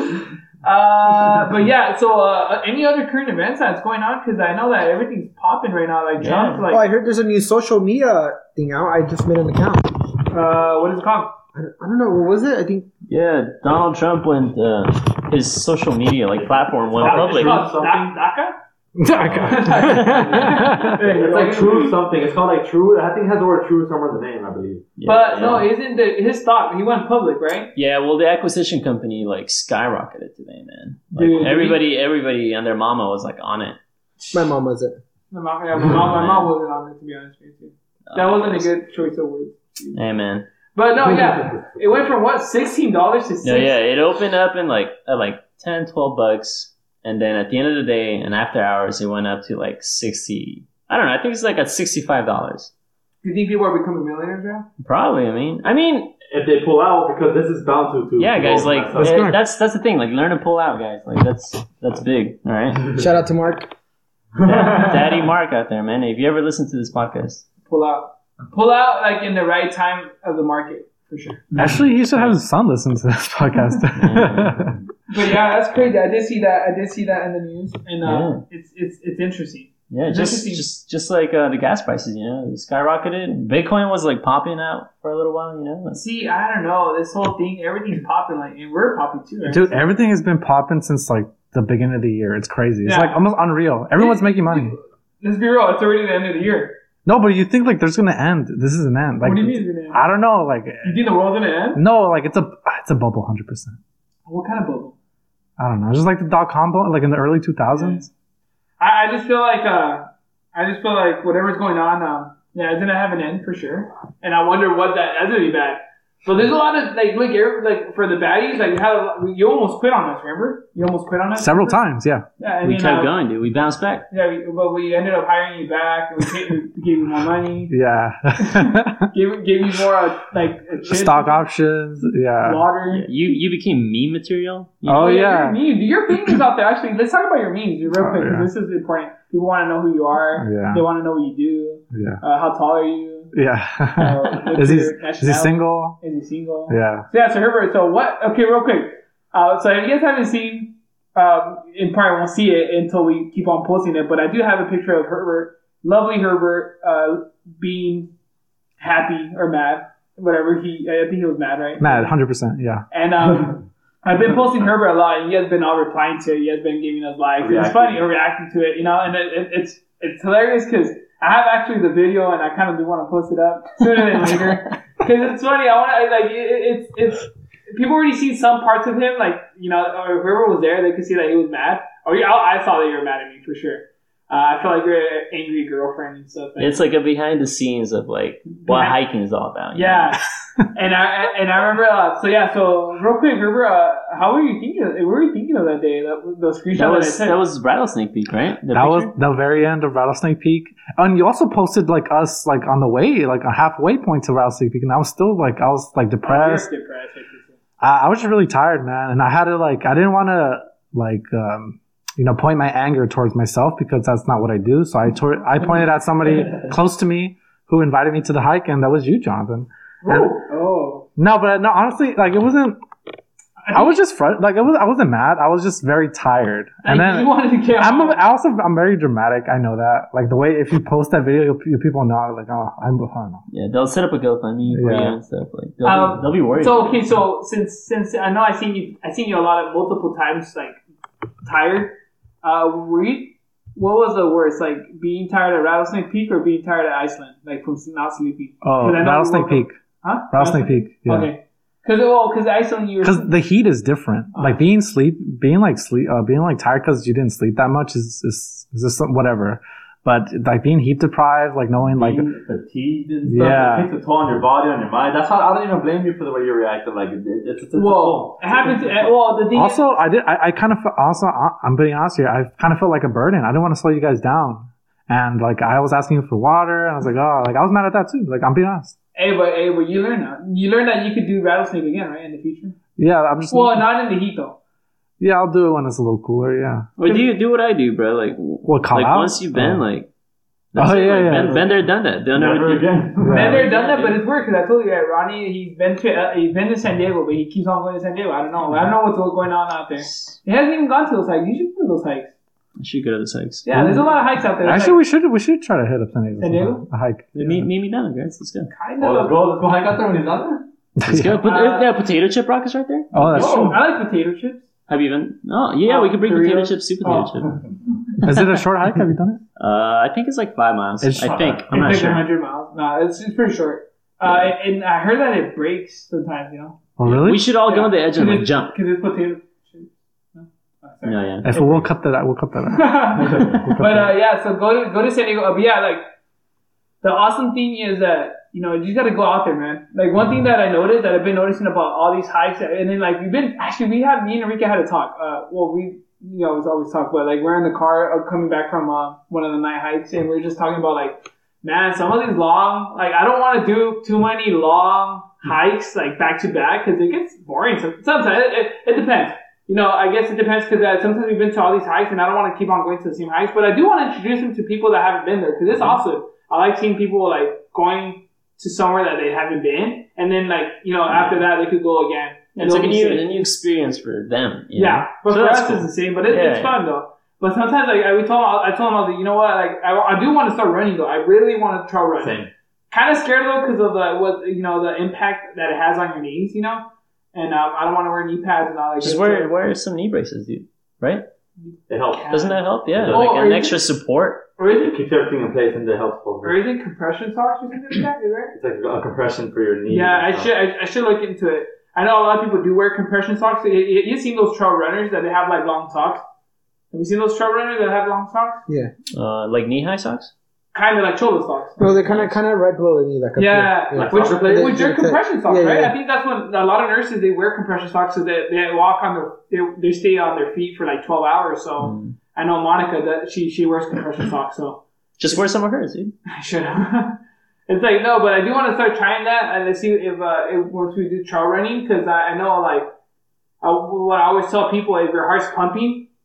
Uh, but yeah, so uh, any other current events that's going on? Because I know that everything's popping right now. Like, John's oh, I like, heard there's a new social media thing out. I just made an account. uh, what is it called? I don't, I don't know what was it. I think Yeah, Donald Trump went uh, his social media like platform went public. It's called Da- DACA? Yeah, it's like true something. It's called like true. I think it has the word true somewhere in the name, I believe. But no, yeah. isn't the, his stock? He went public, right? yeah, well, the acquisition company like skyrocketed today, man. Like, Dude. everybody, everybody and their mama was like on it. my mom was it. My mom, yeah, my mom, my mom wasn't on it to be honest with you. Ah. That wasn't a good choice of words. Uh, Hey, man. But no, yeah, it went from what sixteen dollars to six. No, yeah, it opened up in like at like 10, 12 bucks, and then at the end of the day and after hours, it went up to like sixty. I don't know. I think it's like at sixty-five dollars. Do you think people are becoming millionaires now? Probably. I mean, I mean, If they pull out, because this is bound to, to Yeah, to guys, go like mess up. eh, that's that's the thing. Like, learn to pull out, guys. Like, that's that's big. All right, Shout out to Mark. Daddy Mark out there, man. If you ever listen to this podcast, Pull out, pull out like in the right time of the market for sure. Actually, he should have his son listen to this podcast. But yeah, that's crazy. I did see that. I did see that in the news, and uh, Yeah. it's it's it's interesting. yeah, just Interesting. just just like uh, the gas prices, you know, they skyrocketed. Bitcoin was like popping out for a little while, you know. That's- See, I don't know this whole thing. Everything's popping, like, and we're popping too. Right? Dude, everything has been popping since like the beginning of the year. It's crazy. It's Yeah. like almost unreal. Everyone's making money. Let's be real. It's already the end of the year. No, but you think like there's gonna end. This is an end. Like what do you mean? it's gonna end? I don't know. Like You think the world's gonna end? no, like it's a it's a bubble, hundred percent. What kind of bubble? I don't know. Just like the dot com bubble, like in the early two thousands. I, I just feel like uh, I just feel like whatever's going on, um, yeah, it's gonna have an end for sure. And I wonder what that that's gonna be bad. But there's a lot of like like air, like for the baddies like you had a, lot- you almost quit on us remember you almost quit on us Several remember? times, yeah. yeah and We then, kept uh, going, dude. We bounced back. yeah we, but we ended up hiring you back and we, paid, we gave you more money Yeah. gave, gave you more uh, like uh, chips, Stock options, yeah. water You you became meme material. You- Oh, yeah. Your meme, your meme is out there. Actually, let's talk about your memes dude, real Oh, quick 'cause yeah. this is important. People want to know who you are. Yeah. They want to know what you do. Yeah. Uh, how tall are you? Uh, Yeah. is what's he your is he nationality? single? Is he single? Yeah. So yeah, so Herbert, so what? Okay, real quick. Uh, so if you guys haven't seen, um, in part won't see it until we keep on posting it, but I do have a picture of Herbert, lovely Herbert, uh, being happy or mad, whatever he. I think he was mad, right? Mad, hundred percent, yeah. And um, I've been posting Herbert a lot, and he has been all replying to it. He has been giving us likes. and It's funny, Reacting. or reacting to it, you know. And it, it, it's it's hilarious because I have actually the video, and I kind of do want to post it up sooner than later because it's funny. I want to like it, it- it's it's people already seen some parts of him, like you know, or whoever was there, they could see that he was mad. Or you- I, I saw that you were mad at me for sure. Uh, I feel like you're an angry girlfriend and stuff. and- It's like a behind the scenes of like what Behind- hiking is all about. you know? yeah. and I and I remember uh, so yeah so real quick remember uh, how were you thinking of, what were you thinking of that day that the That screenshot that, was I that took was rattlesnake peak, right? The That was picture? the very end of Rattlesnake Peak. And you also posted like us like on the way, like a halfway point to Rattlesnake Peak, and I was still like I was like depressed. You're depressed, I think so. I, I was just really tired, man, and I had to like I didn't want to like um, you know point my anger towards myself because that's not what I do. So I tor- I pointed at somebody close to me who invited me to the hike, and that was you, Jonathan. oh No, but no, honestly, like it wasn't. I was just front, like it was. I wasn't mad. I was just very tired, and Like, you then. wanted to get I'm a, I also I'm very dramatic. I know that. Like the way if you post that video, you'll, you people know. Like oh, I'm behind. yeah. They'll set up a GoFundMe for you Yeah. and stuff. Like they'll, Um, be, they'll be worried. so okay so since since I know I seen you I seen you a lot of multiple times like tired uh were you what was the worst like being tired at Rattlesnake Peak or being tired at Iceland like from not sleeping Oh, But I know rattlesnake you woke peak, huh rattlesnake peak. Yeah. okay because well because Iceland you were because the heat is different. Uh-huh. Like being sleep, being like sleep, uh, being like tired because you didn't sleep that much is is, is just some- whatever. But like being heat deprived, like knowing like Being fatigued and stuff. Yeah. It takes a toll on your body, on your mind. That's why I don't even blame you for the way you reacted. Like, it, it, it's, it's a Well, toll. it happened to. Well, the thing is- also I did I, I kind of fe- also I- I'm being honest here. I kind of felt like a burden. I didn't want to slow you guys down, and like I was asking you for water, and I was like oh like I was mad at that too. Like I'm being honest. Hey, but hey, but you learn that. You learn that you could do rattlesnake again, right, in the future. Yeah, I'm just Well, not in the heat though. yeah I'll do it when it's a little cooler. Yeah, or do you do what I do, bro? Like what call like out? once you've been Oh. like. that's Oh, it, yeah, like, yeah. Been, been there, done that. Done Never everything. again. Right. Man, Never they've done that, Yeah, but dude. it's weird because I told you, right, Ronnie, he's been to uh, he's been to San Diego, but he keeps on going to San Diego. I don't know. I don't know what's going on out there. He hasn't even gone to those hikes. You should go to those hikes. I should go to the hikes. Yeah, there's a lot of hikes out there. It's Actually, we like should we should try to hit up San Diego. San Diego? sometime. A hike. Meet, meet me down, guys. Let's go. kind Well, of. let's go. Let's go hike out there when he's out there. Let's go. Put Uh, that potato chip rockets right there. Oh, that's Whoa, I like potato chips. Have you been? Oh, yeah, we Oh, could bring Doritos? potato chips, super potato Oh. chip. is it a short hike? Have you done it? Uh, I think it's like five miles. It's- I think. I'm it's not like sure. 100 miles. No, it's, it's pretty short. Uh, and I heard that it breaks sometimes. You know, Oh really? We should all go on the edge and like Because- jump. because it's potato chips. No? Oh, sorry. No, yeah. If we'll cut that out, we'll cut that out. but uh, yeah, so go to go to San Diego. Uh, But yeah, like the awesome thing is that you know you just got to go out there, man. Like one thing that I noticed that I've been noticing about all these hikes, and then like we've been actually we had me and Enrique had a talk. Uh, well, we you know always always talk, but like we're in the car uh, coming back from uh, one of the night hikes, and we are just talking about like man, some of these long like I don't want to do too many long hikes like back to back because it gets boring. some- Sometimes it, it, it depends you know, I guess it depends because uh, sometimes we've been to all these hikes and I don't want to keep on going to the same hikes, but I do want to introduce them to people that haven't been there because Mm-hmm. it's awesome. I like seeing people like going to somewhere that they haven't been and then like, you know, after that they could go again. And Mm-hmm. It's like it'll a be new, safe. a new experience for them. you know? Yeah, but So for that's us cool. it's the same. But it, Yeah, it's yeah. fun though. But sometimes like I we told him, I told him I was like, you know what, like I, I do want to start running though. I really want to try running. Same. Kind of scared though because of the what you know the impact that it has on your knees, you know. And um, I don't want to wear knee pads and all that. Just good wear stuff. wear some knee braces, dude. Right? It helps. Doesn't that help? Yeah, Oh, like are an you- extra support. Or is it It keeps everything in place and it helps. both. Or is it compression socks or something like that? Right? It's like a compression for your knee. Yeah, I should I, I should look into it. I know a lot of people do wear compression socks. You, you, you've seen those trail runners that they have like long socks. Have you seen those trail runners that have long socks? Uh, like knee high socks. kind of like cholo socks. No, they're kind of kind of right below the knee, like up Yeah, here. Like which, soccer But they- which are they- compression socks, yeah, right? yeah. I think that's what a lot of nurses they wear compression socks so that they walk on their they, they stay on their feet for like twelve hours. So I know Monica that she she wears compression socks, so Just wear some of hers, dude. I should. it's like no, but I do want to start trying that and let's see if uh if, once we do trail running because I, I know like I, what I always tell people if your heart's pumping